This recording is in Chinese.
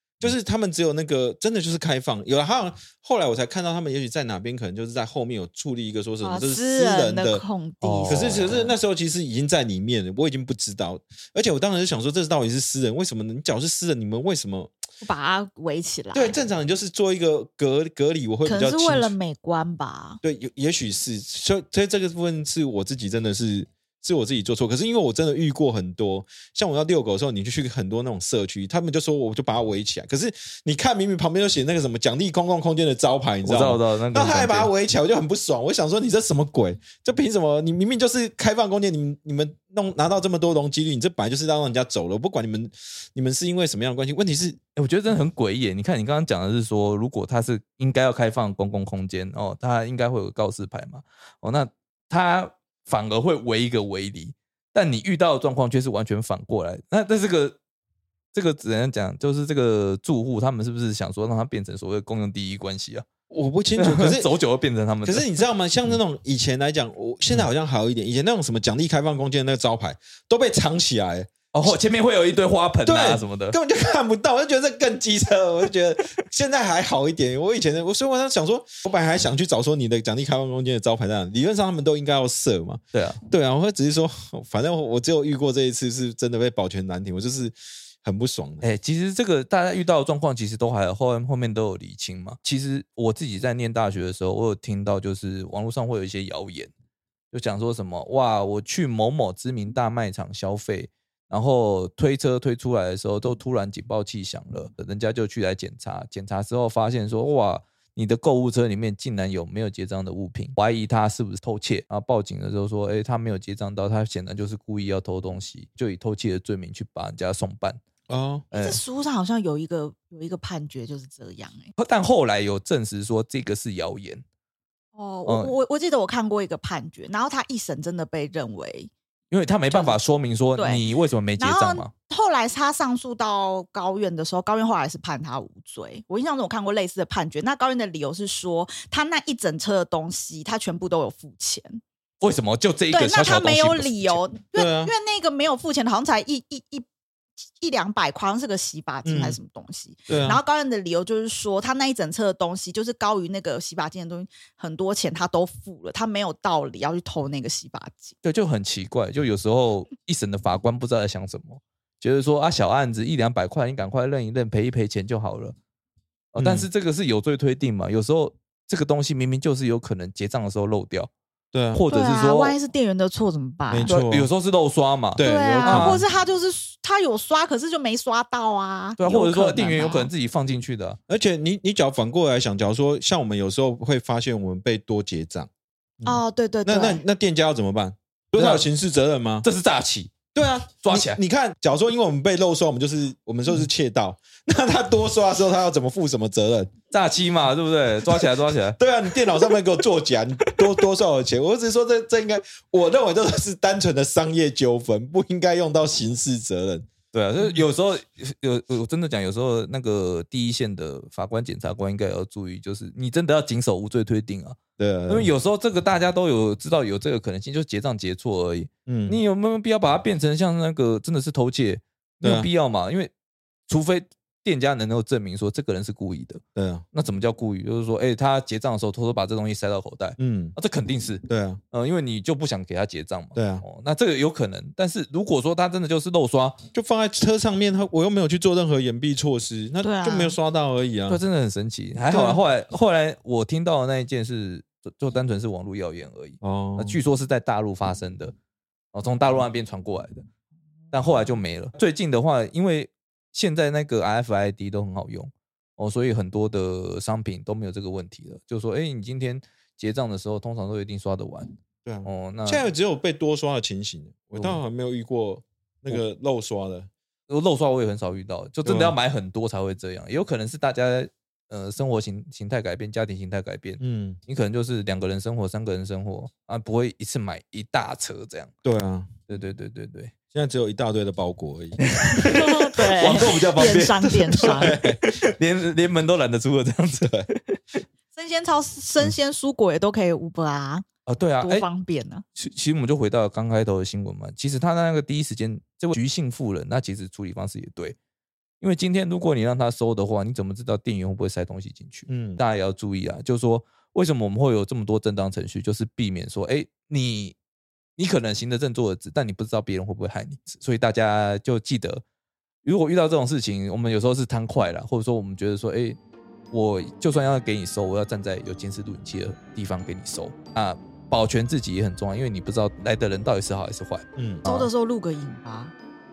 就是他们只有那个真的就是开放，有好像后来我才看到他们也许在哪边可能就是在后面有矗立一个说什么啊这是私人的空地哦可是可是那时候其实已经在里面了，我已经不知道，而且我当时就想说这到底是私人，为什么呢？你假如是私人，你们为什么？把它围起来。对，正常你就是做一个隔隔离，我会比可较可能是为了美观吧。对，也也许是，所以所以这个部分是我自己真的是是我自己做错。可是因为我真的遇过很多，像我要遛狗的时候，你就去很多那种社区，他们就说我就把它围起来。可是你看，明明旁边都写那个什么奖励公共空间的招牌，你知道，我知道吗？道，那他还把它围起来，我就很不爽。我想说，你这什么鬼？这凭什么？你明明就是开放空间，你们你们弄拿到这么多容积率，你这本来就是要让人家走了。我不管你们你们是因为什么样的关系，问题是哎我觉得真的很诡异耶。你看，你刚刚讲的是说，如果他是应该要开放公共空间哦，他应该会有告示牌嘛，哦，那它反而会围一个围篱，但你遇到的状况却是完全反过来。那那这个这个只能讲，就是这个住户他们是不是想说让它变成所谓的公用第一关系啊？我不清楚。可是 走久会变成他们。可是你知道吗？像那种以前来讲，我现在好像好一点。以前那种什么奖励开放空间的那个招牌都被藏起来，哦，前面会有一堆花盆啊什么的。根本就看不到。我就觉得这更机车，我就觉得现在还好一点。我以前的，我所以我想说，我本来还想去找说你的奖励开放空间的招牌在哪，理论上他们都应该要设嘛。对啊，对啊，我会只是说，反正我只有遇过这一次是真的被保全难题，我就是很不爽的。哎、其实这个大家遇到的状况，其实都还有后面后面都有理清嘛。其实我自己在念大学的时候，我有听到就是网络上会有一些谣言，就讲说什么哇，我去某某知名大卖场消费，然后推车推出来的时候，都突然警报器响了，人家就去来检查，检查之后发现说哇。你的购物车里面竟然有没有结账的物品，怀疑他是不是偷窃，然后报警的时候说，哎，他没有结账到，他显然就是故意要偷东西，就以偷窃的罪名去把人家送办。哦，哎。这书上好像有一个有一个判决就是这样哎、但后来有证实说这个是谣言，哦，我嗯。我我记得我看过一个判决，然后他一审真的被认为，因为他没办法说明说你为什么没结账嘛。后来他上诉到高院的时候，高院后来是判他无罪。我印象中我看过类似的判决，那高院的理由是说他那一整车的东西他全部都有付钱，为什么？就这一对个，小那他没有理由，因为、啊。因为那个没有付钱的，好像才一一一一两百块，好像是个洗发精嗯还是什么东西。对啊，然后高院的理由就是说，他那一整车的东西就是高于那个洗发精的东西很多钱，他都付了，他没有道理要去偷那个洗发精。对，就很奇怪。就有时候一审的法官不知道在想什么，觉得说啊小案子一两百块，你赶快认一认，赔一赔钱就好了。哦，但嗯是这个是有罪推定嘛？有时候这个东西明明就是有可能结账的时候漏掉，对啊，对啊，或者是说，万一是店员的错怎么办？没错有时候是漏刷嘛，对啊，或者是他就是他有刷，可是就没刷到啊。对啊，或者说店员有可能啊自己放进去的啊，而且你你只要反过来想，假如说像我们有时候会发现我们被多结账，哦，对对对，那那那店家要怎么办？不是他有刑事责任吗？这是诈欺。对啊，抓起来你。你看，假如说因为我们被漏刷，我们就是我们就是窃盗，那他多刷的时候，他要怎么负什么责任？诈欺嘛，对不对？抓起来，抓起来。对啊，你电脑上面给我作假，你多多少的钱？我只是说这这应该，我认为这是单纯的商业纠纷，不应该用到刑事责任。对啊，就是有时候 有我真的讲，有时候那个第一线的法官、检察官应该也要注意，就是你真的要谨守无罪推定啊，对啊，因为有时候这个大家都有知道有这个可能性，就是结账结错而已。嗯你有没有必要把它变成像那个真的是偷窃？没有必要嘛，因为除非店家能够证明说这个人是故意的，对啊，那怎么叫故意？就是说，哎，他结账的时候偷偷把这东西塞到口袋，嗯，啊，这肯定是，对啊，呃，因为你就不想给他结账嘛。对啊，哦，那这个有可能，但是如果说他真的就是漏刷，就放在车上面，他我又没有去做任何掩蔽措施，那对啊就没有刷到而已啊对，。真的很神奇。还好啊，后来后来我听到的那一件是就就单纯是网络谣言而已，哦那，据说是在大陆发生的，哦，从大陆那边传过来的，但后来就没了。最近的话，因为现在那个 RFID 都很好用哦，所以很多的商品都没有这个问题了。就说，哎，你今天结账的时候，通常都一定刷得完对啊，哦。那现在只有被多刷的情形，我倒还没有遇过那个漏刷的。漏刷我也很少遇到，就真的要买很多才会这样。也有可能是大家呃生活形形态改变，家庭形态改变，嗯，你可能就是两个人生活、三个人生活啊，不会一次买一大车这样。对啊，对对对对对，现在只有一大堆的包裹而已。对，网购比较方便电商电商，连连门都懒得出了这样子。生鲜超、生鲜蔬果也都可以 Uber 啊，啊，对啊，多哎，方便呢。其其实我们就回到刚开头的新闻嘛，其实他那个第一时间，这位徐姓妇人，那其实处理方式也对，因为今天如果你让他收的话，你怎么知道店员会不会塞东西进去？嗯，大家也要注意啊，就是说为什么我们会有这么多正当程序，就是避免说，哎，你你可能行得正坐得直，但你不知道别人会不会害你，所以大家就记得，如果遇到这种事情，我们有时候是贪快了，或者说我们觉得说，哎，我就算要给你收，我要站在有监视录影器的地方给你收啊，保全自己也很重要，因为你不知道来的人到底是好还是坏。嗯，收的时候录个影吧。